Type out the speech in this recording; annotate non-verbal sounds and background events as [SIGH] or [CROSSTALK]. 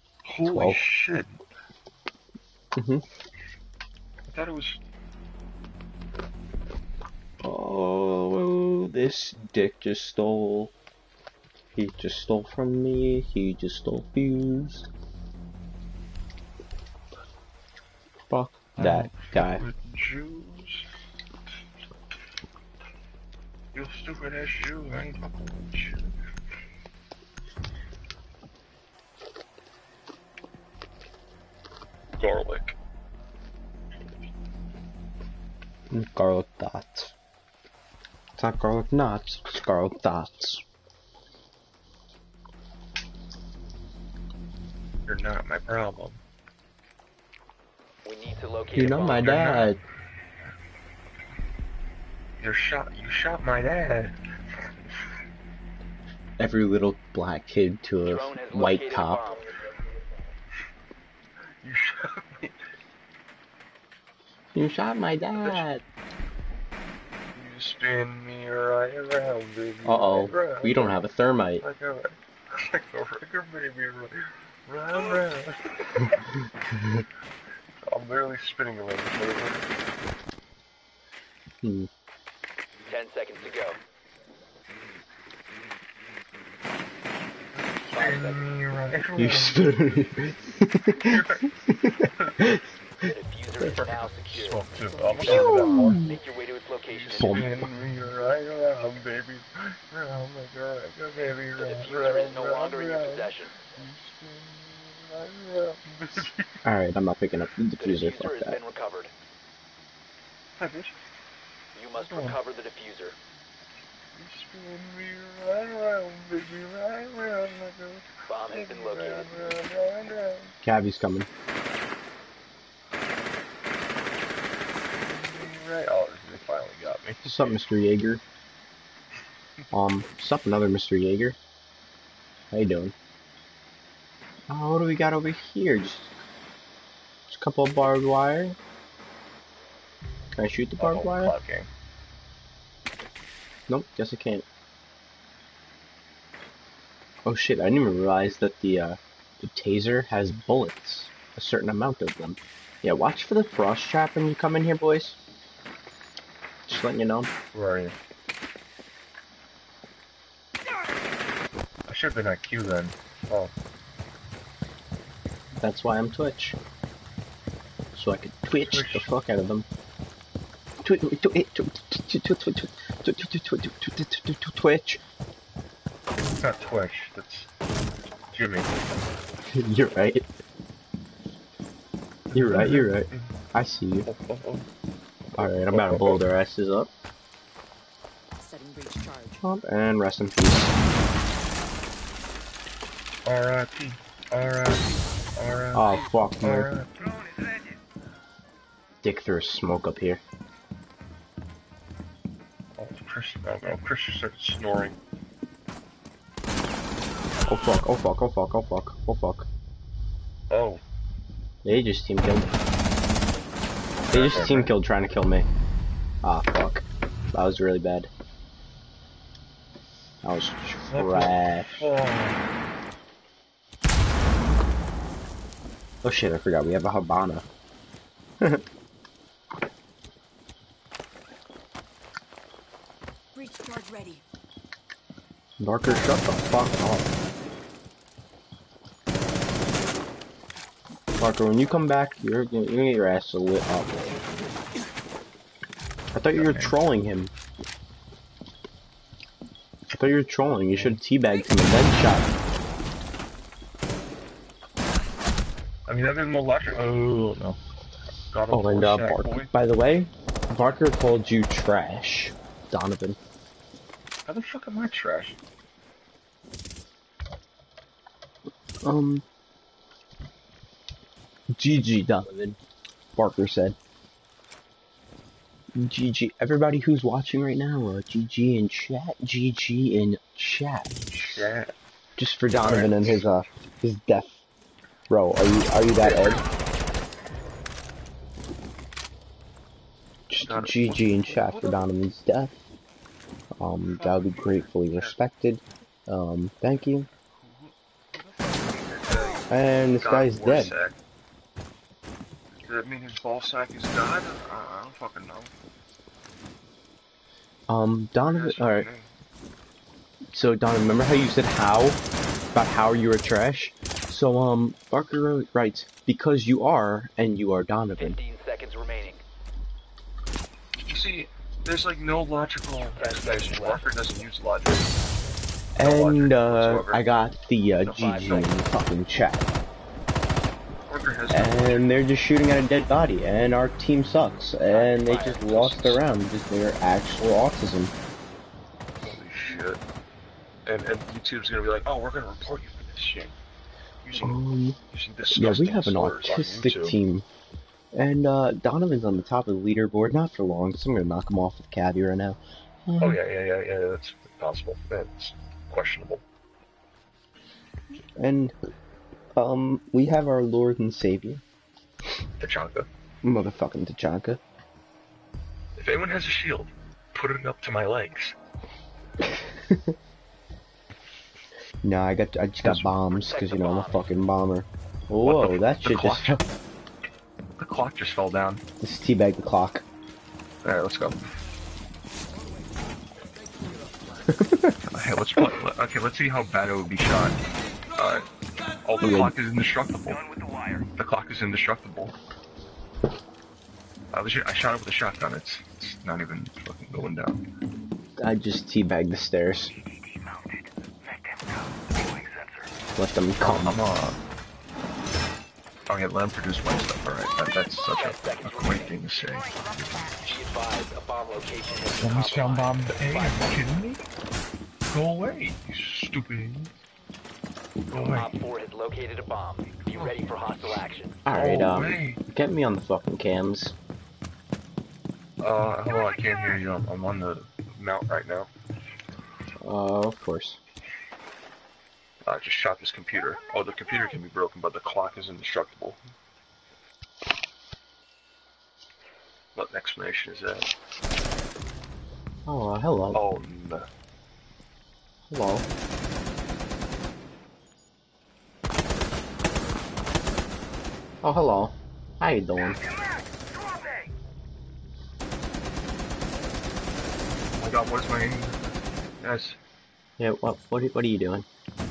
Holy 12. shit! Mhm. I thought it was. Oh, this dick just stole he just stole from me. He just stole fuse. Fuck that guy. Jews. You stupid ass Jew, I ain't fucking with you. Garlic. Garlic dots. It's not garlic knots. It's garlic dots. You're not my problem. We need to locate You a know my You're not. dad. You're shot. You shot my dad. Every little black kid to a white cop. You shot me. You shot my dad. You spin me right around, baby. Uh oh. right round. We don't have a thermite. Like a, [LAUGHS] like a record, baby. Round, round. I'm literally spinning around the table. Hmm. Ten seconds to go. Spin me right around. You spit. The diffuser is now secure. Smoke too. I'm gonna go to that one. Make your way to its location. Boom. Spin me right around, baby. Round like a record, baby. The Round, diffuser is round, no round, longer in your round. possession. You spin me right around, baby. Alright, I'm not picking up the The diffuser. diffuser has been recovered. Hi, bitch. You must Oh. recover the diffuser. You spin me right around, baby. Right around like a Bomb has been located. round. Cavi's coming. Right. Oh, they finally got me. What's up, Mr. Jaeger? Um, what's up, another Mr. Jaeger? How you doing? Oh, what do we got over here? Just, just a couple of barbed wire. Can I shoot the barbed wire? game. Nope, guess I can't. Oh shit, I didn't even realize that the, uh, the taser has bullets. A certain amount of them. Yeah, watch for the frost trap when you come in here, boys. Just letting you know. Where are you? I should have been at Q then. Oh, That's why I'm Twitch. So I could twitch the fuck out of them. Twitch, twitch, twitch, twitch, twitch, twitch, twitch, twitch. it's not Twitch. That's Jimmy. You're right. You're right. You're right. I see you. Oh, oh, oh. All right, I'm about to blow their asses up. Setting breach charge. Up and rest in peace. R.I.P. R.I.P. Oh fuck, man. Dick threw smoke up here. Oh, Chris. Oh no, Chris just started snoring. Oh fuck. Oh fuck. Oh fuck. Oh fuck. Oh fuck. Oh, They just team killed. They just team killed trying to kill me. Ah fuck. That was really bad. That was trash. Oh. Shit, I forgot we have a Hibana. Breach charge ready. Barker, shut the fuck up. Barker, when you come back, you're gonna, you're gonna get your ass lit up. I thought you were Okay. trolling him. I thought you were trolling. You should have teabagged him and then shot. him. I mean, that didn't electric. Oh no. Got him Oh, and for uh, Barker. boy. By the way, Barker called you trash, Donovan. How the fuck am I trash? Um. GG, Donovan. Barker said. GG. Everybody who's watching right now, uh, GG in chat. GG in chat. Chat. Just for Donovan and his uh his death. Bro, are you are you that Ed? not- GG in chat for Donovan's death. Um, that would be gratefully respected. Um, thank you. And this God, guy's dead. sack. Does that mean his ball sack is God? I, I don't fucking know. Um, Donovan, alright. So Donovan, remember how you said how? About how you are trash? So, um, Barker writes, because you are, and you are Donovan. 15 seconds remaining. You see, there's like no logical explanation. Walker doesn't use logic. And, logic uh, whatsoever. I got the, uh, No, GG in the fucking chat. Walker has no And they're just shooting at a dead body, and our team sucks, and they just lost their round because they're actual autism. And, and YouTube's gonna be like, oh, we're gonna report you for this shit. Using, Um, using yeah, we have an autistic team. And, uh, Donovan's on the top of the leaderboard, not for long, so I'm gonna knock him off with Cavi right now. Oh yeah, yeah, yeah, yeah, that's possible. That's questionable. And, um, we have our Lord and Savior, Tachanka. motherfucking Tachanka. If anyone has a shield, put it up to my legs. [LAUGHS] No, I got, I just got bombs, because, you know, I'm a fucking bomber. Whoa, the- that the shit just, clock? The clock just fell down. this teabag the clock. Alright, let's go. [LAUGHS] hey, let's play. Okay, let's see how bad it would be shot. Uh, oh, the Okay. clock is indestructible. The. The clock is indestructible. I, was, I shot it with a shotgun. It's, it's not even fucking going down. I just teabagged the stairs. EDD mounted. Let them go. Viewing sensor. Let them come. I'm uh. Oh yeah, let him produce white stuff. Alright, that, that's such a, a great thing to say. Be advised, a bomb location has been Someone's found bomb. Hey, are you kidding me? Go away, you stupid. Go away. Op 4 has located a bomb. Be ready for hostile action. Alright, um, away. get me on the fucking cams. Uh, hello, I can't hear you. I'm, I'm on the mount right now. Uh, of course. I just shot this computer. Oh, the computer can be broken, but the clock is indestructible. What explanation is that? Oh, uh, hello. Oh, no. Hello. Oh, hello. How you doing? Oh my god, where's my aim? Yes. Yeah, what, what, what are you doing?